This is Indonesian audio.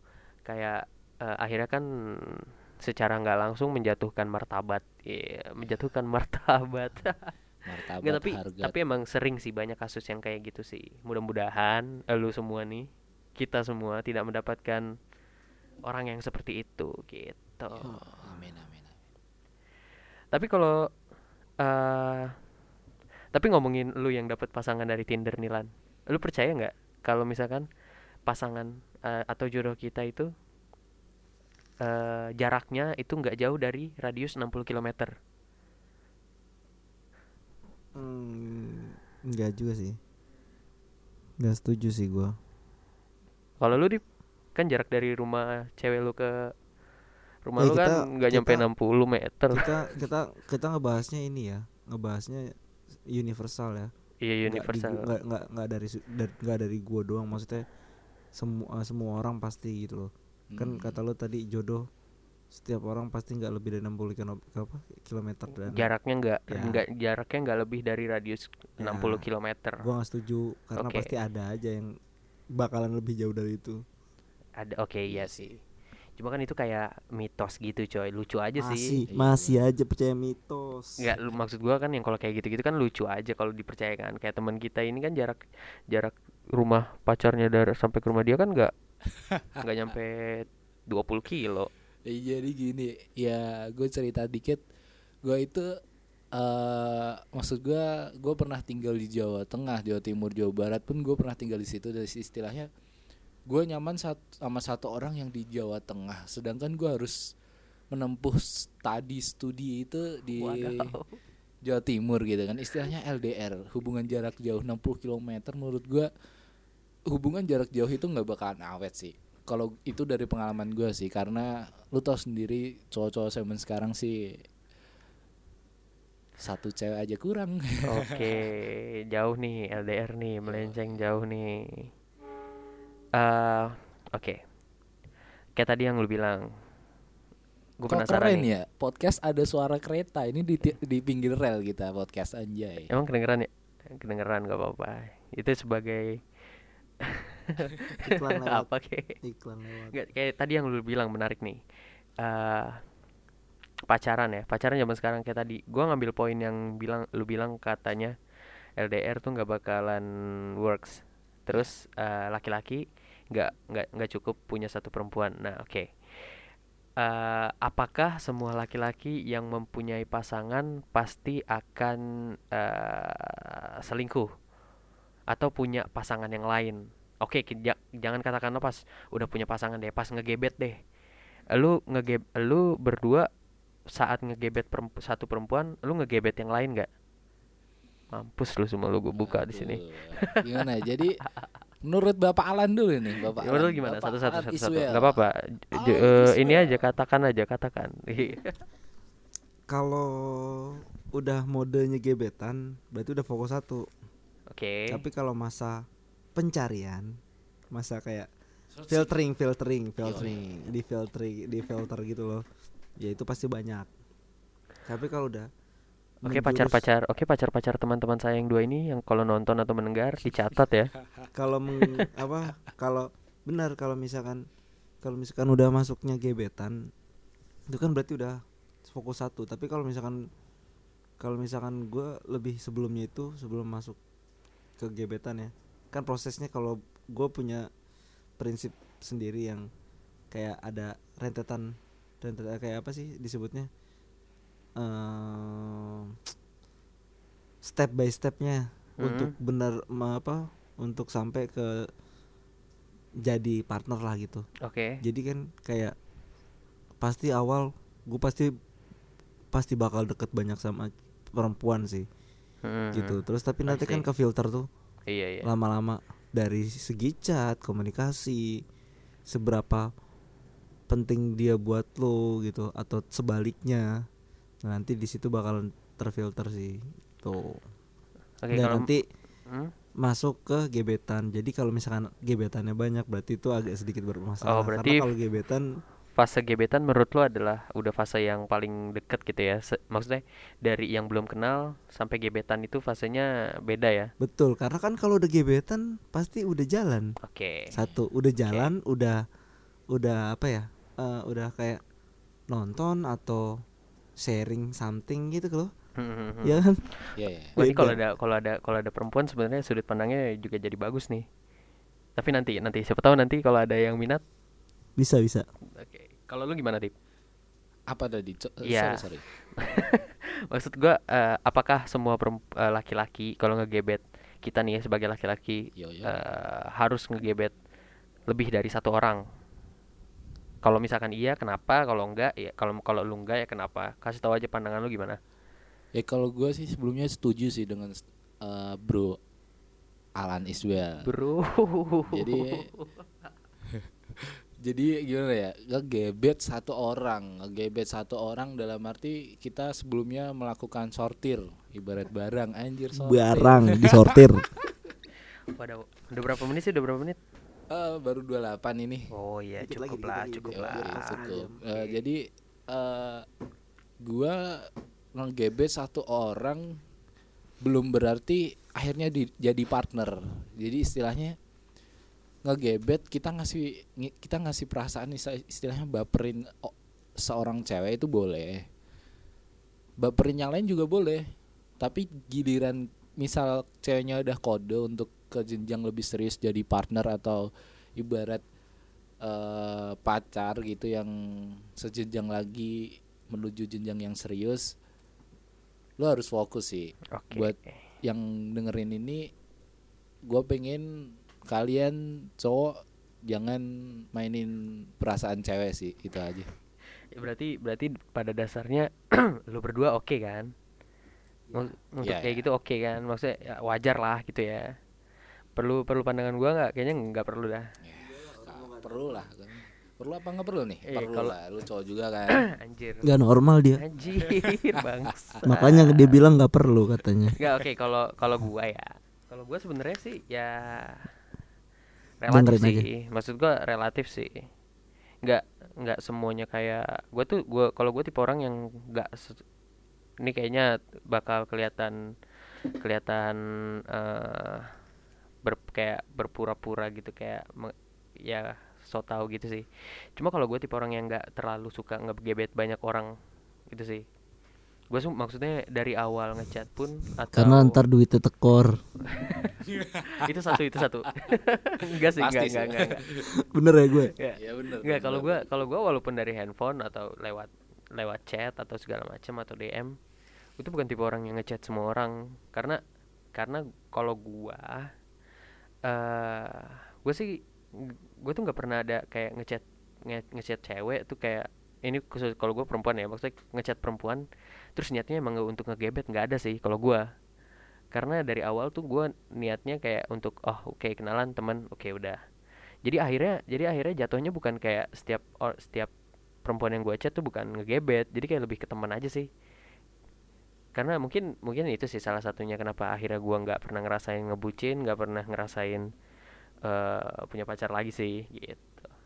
kayak eh, akhirnya kan secara nggak langsung menjatuhkan martabat. Iya, menjatuhkan martabat. Martabat Nggak, tapi harga. tapi emang sering sih banyak kasus yang kayak gitu sih. Mudah-mudahan eh, lu semua nih kita semua tidak mendapatkan orang yang seperti itu gitu. Amin amin amin. Tapi kalau eh tapi ngomongin lu yang dapat pasangan dari Tinder nih Lan. Lu percaya nggak kalau misalkan pasangan eh, atau jodoh kita itu eh jaraknya itu nggak jauh dari radius 60 km. Hmm, enggak juga sih. Enggak setuju sih gua. Kalau lu di kan jarak dari rumah cewek lu ke rumah Eh, lu kan kita- nggak nyampe kita- 60 meter. Kita kita kita ngebahasnya ini ya, ngebahasnya universal ya. Iya Nggak universal. nggak nggak nggak dari nggak dari gua doang maksudnya semua semua orang pasti gitu loh. Kan Hmm. kata lo tadi jodoh setiap orang pasti nggak lebih dari 60 kilo, apa, kilometer dan Jaraknya nggak Ya. nggak jaraknya nggak lebih dari radius 60 Ya. km. gua nggak setuju karena Oke. pasti ada aja yang bakalan lebih jauh dari itu. Ada oke iya sih. Cuma kan itu kayak mitos gitu coy, lucu aja masih sih. Iya, masih aja percaya mitos. Nggak, lu- maksud gua kan yang kalau kayak gitu-gitu kan lucu aja kalau dipercayakan. Kayak teman kita ini kan jarak jarak rumah pacarnya dari sampai ke rumah dia kan nggak nggak nyampe 20 kilo. Eh, jadi gini ya gue cerita dikit. Gue itu eh maksud gue gue pernah tinggal di Jawa Tengah Jawa Timur Jawa Barat pun gue pernah tinggal di situ. Dari istilahnya gue nyaman sat- sama satu orang yang di Jawa Tengah. Sedangkan gue harus menempuh studi studi itu di Wadaw. Jawa Timur gitu kan. Istilahnya LDR hubungan jarak jauh 60 km menurut gua hubungan jarak jauh itu nggak bakalan awet sih kalau itu dari pengalaman gua sih karena lu tau sendiri cowok-cowok zaman sekarang sih satu cewek aja kurang Oke, jauh nih LDR nih, melenceng jauh nih. eh oke. Kayak tadi yang lu bilang gue Kok penasaran keren nih ya? Podcast ada suara kereta. Ini di di pinggir rel kita podcast anjay. emang kedengeran ya kedengeran gak apa-apa itu sebagai Iklan lewat. apa kayak iklan lewat. Nggak, kayak tadi yang lu bilang menarik nih. Eh pacaran ya. Pacaran zaman sekarang kayak tadi. Gua ngambil poin yang bilang lu bilang katanya LDR tuh nggak bakalan works. Terus eh, laki-laki nggak nggak nggak cukup punya satu perempuan. Nah oke. Eh, apakah semua laki-laki yang mempunyai pasangan pasti akan eh, selingkuh atau punya pasangan yang lain. Oke jangan katakan lo pas udah punya pasangan deh pas ngegebet deh. Lu ngegeb lu berdua saat ngegebet perempu- satu perempuan lu ngegebet yang lain nggak? Mampus lu semua lu gue buka di sini. Aduh, Gimana? Jadi menurut Bapak Alan dulu nih, Bapak Ya, menurut Alan. gimana? Bapak satu satu satu satu nggak apa-apa. Eh, ini aja katakan aja katakan. Kalau udah modenya gebetan berarti udah fokus satu oke. Tapi kalau masa pencarian masa kayak filtering filtering filtering di filtering di filter gitu loh. Ya itu pasti banyak. Tapi kalau udah Oke menjurus- pacar-pacar, oke pacar-pacar teman-teman saya yang dua ini yang kalau nonton atau mendengar dicatat ya. kalau meng, apa kalau benar kalau misalkan kalau misalkan udah masuknya gebetan itu kan berarti udah fokus satu. Tapi kalau misalkan kalau misalkan gue lebih sebelumnya itu sebelum masuk ke gebetan ya kan prosesnya kalau gue punya prinsip sendiri yang kayak ada rentetan rentetan kayak apa sih disebutnya Ehm, step by stepnya untuk Mhm. benar apa untuk sampai ke jadi partner lah gitu Oke. jadi kan kayak pasti awal gue pasti pasti bakal deket banyak sama perempuan sih Hmm, gitu. terus tapi nanti kan ke filter tuh Iya iya. lama-lama. Dari segi chat komunikasi seberapa penting dia buat lo gitu atau sebaliknya. Nah, nanti di situ bakal terfilter sih. Tuh. Oke dan kalau nanti Hmm? masuk ke gebetan. Jadi kalau misalkan gebetannya banyak berarti itu agak sedikit bermasalah. Oh, berarti karena kalau gebetan fase gebetan menurut lo adalah udah fase yang paling deket gitu ya. Se- maksudnya dari yang belum kenal sampai gebetan itu fasenya beda ya. betul karena kan kalau udah gebetan pasti udah jalan Oke. satu udah jalan udah udah apa ya eh, udah kayak nonton atau sharing something gitu loh Hmm, hmm. ya kan Iya, iya. Berarti kalau ada kalau ada kalau ada perempuan sebenarnya sudut pandangnya juga jadi bagus nih. Tapi nanti nanti siapa tahu nanti kalau ada yang minat. bisa bisa Oke. Kalau lu gimana, Dip? Apa tadi? Co- eh, Iya. Sorry, sorry. Maksud gua eh, apakah semua eh, laki-laki kalau ngegebet kita nih ya sebagai laki-laki eh, harus ngegebet lebih dari satu orang? Kalau misalkan iya, kenapa? Kalau enggak, ya kalau kalau lu enggak ya kenapa? Kasih tahu aja pandangan lu gimana? Ya kalau gue sih sebelumnya setuju sih dengan eh, Bro Alan Iswell. Bro. Jadi jadi gimana ya ngegebet satu orang ngegebet satu orang dalam arti kita sebelumnya melakukan sortir ibarat barang anjir sortir barang disortir Waduh, udah berapa menit sih? Udah berapa menit? Eh, baru 28 ini Oh iya, cukup lah, lagi, cukup lah. Ya, cukup. Eh, jadi eh gua ngegebet satu orang belum berarti akhirnya di- jadi partner. Jadi istilahnya ngegebet kita ngasih kita ngasih perasaan istilahnya baperin o- seorang cewek itu boleh. Baperin yang lain juga boleh. Tapi giliran misal ceweknya udah kode untuk ke jenjang lebih serius jadi partner atau ibarat eh, pacar gitu yang sejenjang lagi menuju jenjang yang serius lo harus fokus sih Oke. buat yang dengerin ini gue pengen kalian cowok jangan mainin perasaan cewek sih itu aja Ya, berarti berarti pada dasarnya lu berdua oke kan? Mak- Untuk Ya, kayak ya. gitu oke kan? Maksudnya ya wajar lah gitu ya. Perlu perlu pandangan gua nggak? Kayaknya nggak perlu dah. Nggak perlu lah kan. perlu apa nggak perlu nih Iya, perlu kalau- lah lu cowok juga kan Anjir. nggak normal dia Anjir, bangsa. makanya dia bilang nggak perlu katanya Nggak oke kalau kalau gua ya. Kalau gua sebenarnya sih ya Dengerin relatif sih. Maksud gua relatif sih. nggak nggak semuanya kayak gue tuh gue kalau gue tipe orang yang nggak ini kayaknya bakal kelihatan kelihatan eh ber kayak berpura-pura gitu kayak me- ya so tau gitu sih cuma kalau gue tipe orang yang nggak terlalu suka ngegebet banyak orang gitu sih gue maksudnya dari awal ngechat pun atau karena ntar duitnya tekor itu satu itu satu enggak sih enggak enggak sih. enggak, enggak. bener ya gue. Iya bener. Enggak, kalau gua kalau gua walaupun dari handphone atau lewat lewat chat atau segala macam atau DM itu bukan tipe orang yang ngechat semua orang karena karena kalau gua eh gua sih gua tuh nggak pernah ada kayak ngechat nge- ngechat cewek tuh kayak ini khusus kalau gua perempuan ya maksudnya ngechat perempuan terus niatnya emang nggak untuk ngegebet nggak ada sih kalau gua. Karena dari awal tuh gua niatnya kayak untuk oh oke kenalan teman oke udah. Jadi akhirnya jadi akhirnya jatuhnya bukan kayak setiap or, setiap perempuan yang gue chat tuh bukan ngegebet jadi kayak lebih ke teman aja sih. Karena mungkin mungkin itu sih salah satunya kenapa akhirnya gua nggak pernah ngerasain ngebucin nggak pernah ngerasain eh punya pacar lagi sih gitu.